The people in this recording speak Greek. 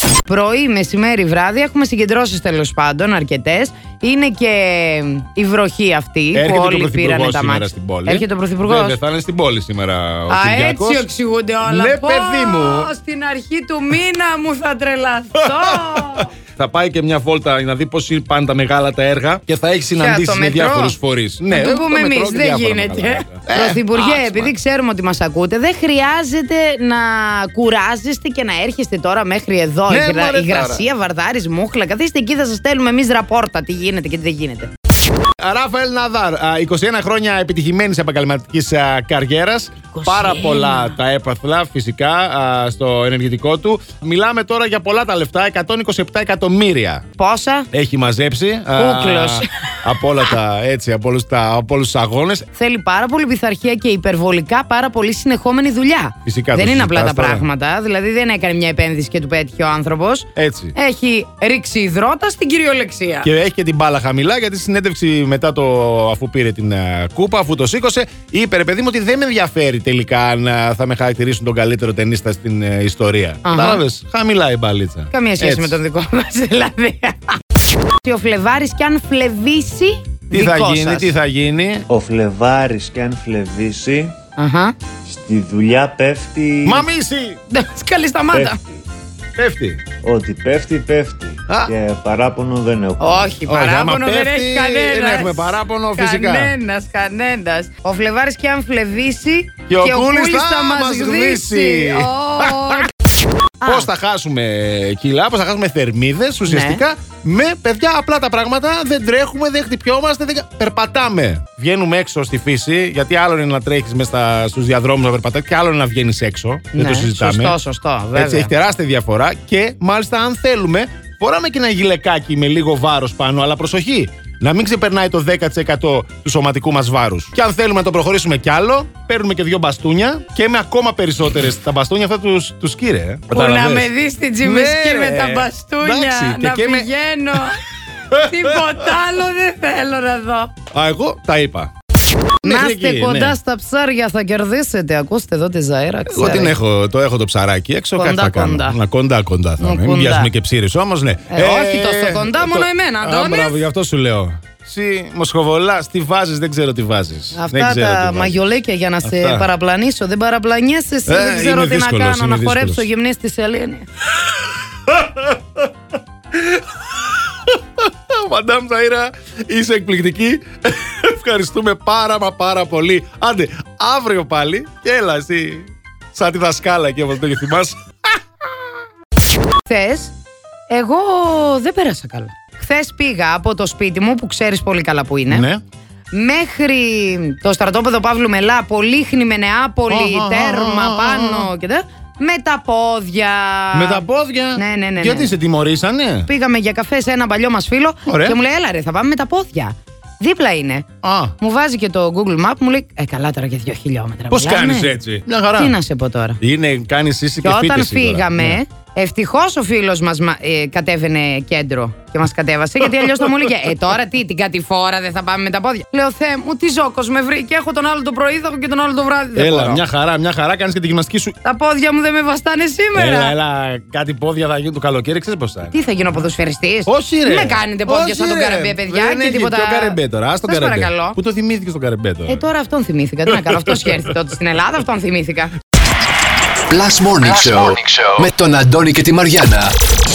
Πρωί, μεσημέρι, βράδυ έχουμε συγκεντρώσει τέλο πάντων αρκετέ. Είναι και η βροχή αυτή Έρχεται που και ο όλοι Πρωθυπουργός πήρανε τα σήμερα μάτια. στην πόλη. Έρχεται ο Πρωθυπουργό. Βέβαια, θα είναι στην πόλη σήμερα ο Α, Κυριάκος. έτσι εξηγούνται όλα. Ναι, Πω, παιδί μου. Στην αρχή του μήνα μου θα τρελαθώ. Θα πάει και μια βόλτα να δει πώ πάνε τα μεγάλα τα έργα και θα έχει συναντήσει με μετρό? διάφορου φορεί. ναι, το πούμε εμεί, δεν γίνεται. Ε, Πρωθυπουργέ, άξμα. επειδή ξέρουμε ότι μα ακούτε, δεν χρειάζεται να κουράζεστε και να έρχεστε τώρα μέχρι εδώ. Ναι, Η γρα- μωρέ, η γρασία, βαρδάρη, μούχλα. Καθίστε εκεί, θα σα στέλνουμε εμεί ραπόρτα τι γίνεται και τι δεν γίνεται. Ράφαελ Ναδάρ, α, 21 χρόνια επιτυχημένη επαγγελματική καριέρα. 21. Πάρα πολλά τα έπαθλα φυσικά α, στο ενεργητικό του. Μιλάμε τώρα για πολλά τα λεφτά, 127 εκατομμύρια. Πόσα. Έχει μαζέψει. α, Κούκλος. Από όλα τα έτσι, από όλους τα- από όλου του αγώνε. Θέλει πάρα πολύ πειθαρχία και υπερβολικά πάρα πολύ συνεχόμενη δουλειά. Φυσικά, δεν το είναι απλά τα συζητάς τώρα. πράγματα. Δηλαδή δεν έκανε μια επένδυση και του πέτυχε ο άνθρωπο. Έτσι. Έχει ρίξει υδρότα στην κυριολεξία. Και έχει και την μπάλα χαμηλά γιατί στη συνέντευξη μετά το αφού πήρε την ε, κούπα, αφού το σήκωσε, είπε ρε παιδί μου ότι δεν με ενδιαφέρει τελικά αν ε, θα με χαρακτηρίσουν τον καλύτερο ταινίστα στην ε, ιστορία. Αχα. Κατάλαβε. Χαμηλά η μπαλίτσα. Καμία σχέση Έτσι. με τον δικό μα, δηλαδή. ο Φλεβάρη κι αν φλεβήσει. Τι θα γίνει, τι θα γίνει. Ο Φλεβάρης και αν φλεβήσει, Αχα. στη δουλειά πέφτει... Μαμίση! Καλή Ε. σταμάτα. Πέφτει. Πέφτει. Ότι πέφτει, πέφτει. Α. Και παράπονο δεν έχω. Όχι, Όχι, άμα παράπονο δεν πέφτει, έχει δεν κανένα. έχουμε παράπονο, φυσικά. Κανένα, κανένα. Ο Φλεβάρη κι αν φλεβήσει. Και ο Κούλης Κούλης θα μας μας γδύσει. γδύσει. Ω, Πώ θα χάσουμε κιλά, πώ θα χάσουμε θερμίδε Ναι. ουσιαστικά με παιδιά απλά τα πράγματα. Δεν τρέχουμε, δεν χτυπιόμαστε, δεν... περπατάμε. Βγαίνουμε έξω στη φύση, γιατί άλλο είναι να τρέχει μέσα στου διαδρόμου να περπατά και άλλο είναι να βγαίνει έξω. Ναι, δεν το συζητάμε. Σωστό, σωστό. Βέβαια. Έτσι, έχει τεράστια διαφορά και μάλιστα αν θέλουμε, φοράμε και ένα γυλεκάκι με λίγο βάρο πάνω, αλλά προσοχή. Να μην ξεπερνάει το 10% του σωματικού μα βάρου. Και αν θέλουμε να το προχωρήσουμε κι άλλο, παίρνουμε και δύο μπαστούνια και με ακόμα περισσότερε. τα μπαστούνια αυτά του τους κύριε. ε. Που να Καταλαβες. με δει στην Ναι, τσιμισκή ρε. με τα μπαστούνια. Εντάξει, και να και με- πηγαίνω. Τίποτα άλλο δεν θέλω να δω. Α, εγώ τα είπα. Να Μέχρι είστε εκεί, ναι. κοντά στα ψάρια, θα κερδίσετε. Ακούστε εδώ τη Ζαέρα. Εγώ ξέρω. την έχω, το έχω το ψαράκι έξω. Κοντά, κάτι θα κάνω. κοντά. Να κοντά κοντά θα Να είμαι. Μην κοντά. βιάζουμε και ψήρε όμω, ναι. Ε, όχι τόσο κοντά, μόνο εμένα, Α, Αντώνη. Μπράβο, γι' αυτό σου λέω. Συ μοσχοβολά, τι βάζει, δεν ξέρω τι βάζει. Αυτά τα μαγιολέκια για να σε Ναι, Αυτά. παραπλανήσω. Δεν παραπλανιέσαι, εσύ, Ε, δεν ξέρω είναι τι δύσκολος, να κάνω. είναι Να δύσκολος. χορέψω γυμνή στη Σελήνη. Μαντάμ Ζαήρα, είσαι εκπληκτική. Ευχαριστούμε πάρα μα πάρα πολύ. Άντε, αύριο πάλι και έλα εσύ. Σαν τη δασκάλα και όπως το και θυμάσαι. Χθε, εγώ δεν πέρασα καλά. Χθε πήγα από το σπίτι μου, που ξέρει πολύ καλά που είναι, Ναι. μέχρι το στρατόπεδο Παύλου Μελά, Πολύχνη με Νεάπολη, Α, α, τέρμα α, α, α. πάνω και τα. Με τα πόδια. Με τα πόδια. Ναι, ναι, ναι, ναι. Γιατί σε τιμωρήσανε. Πήγαμε για καφέ σε ένα παλιό μα φίλο Ωραία. και μου λέει: Έλα, ρε, θα πάμε με τα πόδια. Δίπλα είναι. Α, Μου βάζει και το Google Map, μου λέει: Ε, καλά τώρα και δύο χιλιόμετρα. Πώς μιλάμε». κάνεις έτσι? Μια χαρά. Τι να σε πω τώρα. Είναι, κάνει ίση Και και όταν φίτηση τώρα. φύγαμε, Ναι. ευτυχώ ο φίλο μα ε, κατέβαινε κέντρο και μα κατέβασε, γιατί αλλιώ θα μου έλεγε: Ε, τώρα τι, την κατηφόρα δεν θα πάμε με τα πόδια. Λέω: Θεέ μου, τι ζόκο με βρήκε. Έχω τον άλλο το πρωί, θα έχω και τον άλλο το βράδυ. Δεν Έλα, μπορώ. μια χαρά, μια χαρά. Κάνει και τη γυμναστική σου. Τα πόδια μου δεν με βαστάνε σήμερα. Έλα, έλα, κάτι πόδια θα γίνουν το καλοκαίρι, ξέρει πώ θα είναι. Τι θα γίνω ποδοσφαιριστή. Όχι, ρε. Τι με κάνετε πόδια Όχι, σαν τον ρε. καραμπέ, παιδιά. Δεν και έχει τίποτα. πιο καρεμπέ τώρα. Ας τον Σας καρεμπέ. παρακαλώ. Που το θυμήθηκε στον καρεμπέ τώρα. Ε, τώρα αυτόν θυμήθηκα. Τι να κάνω, αυτό έρθει τότε στην Ελλάδα, αυτόν θυμήθηκα. Plus Morning, Show, με τον Αντώνη και τη Μαριάνα.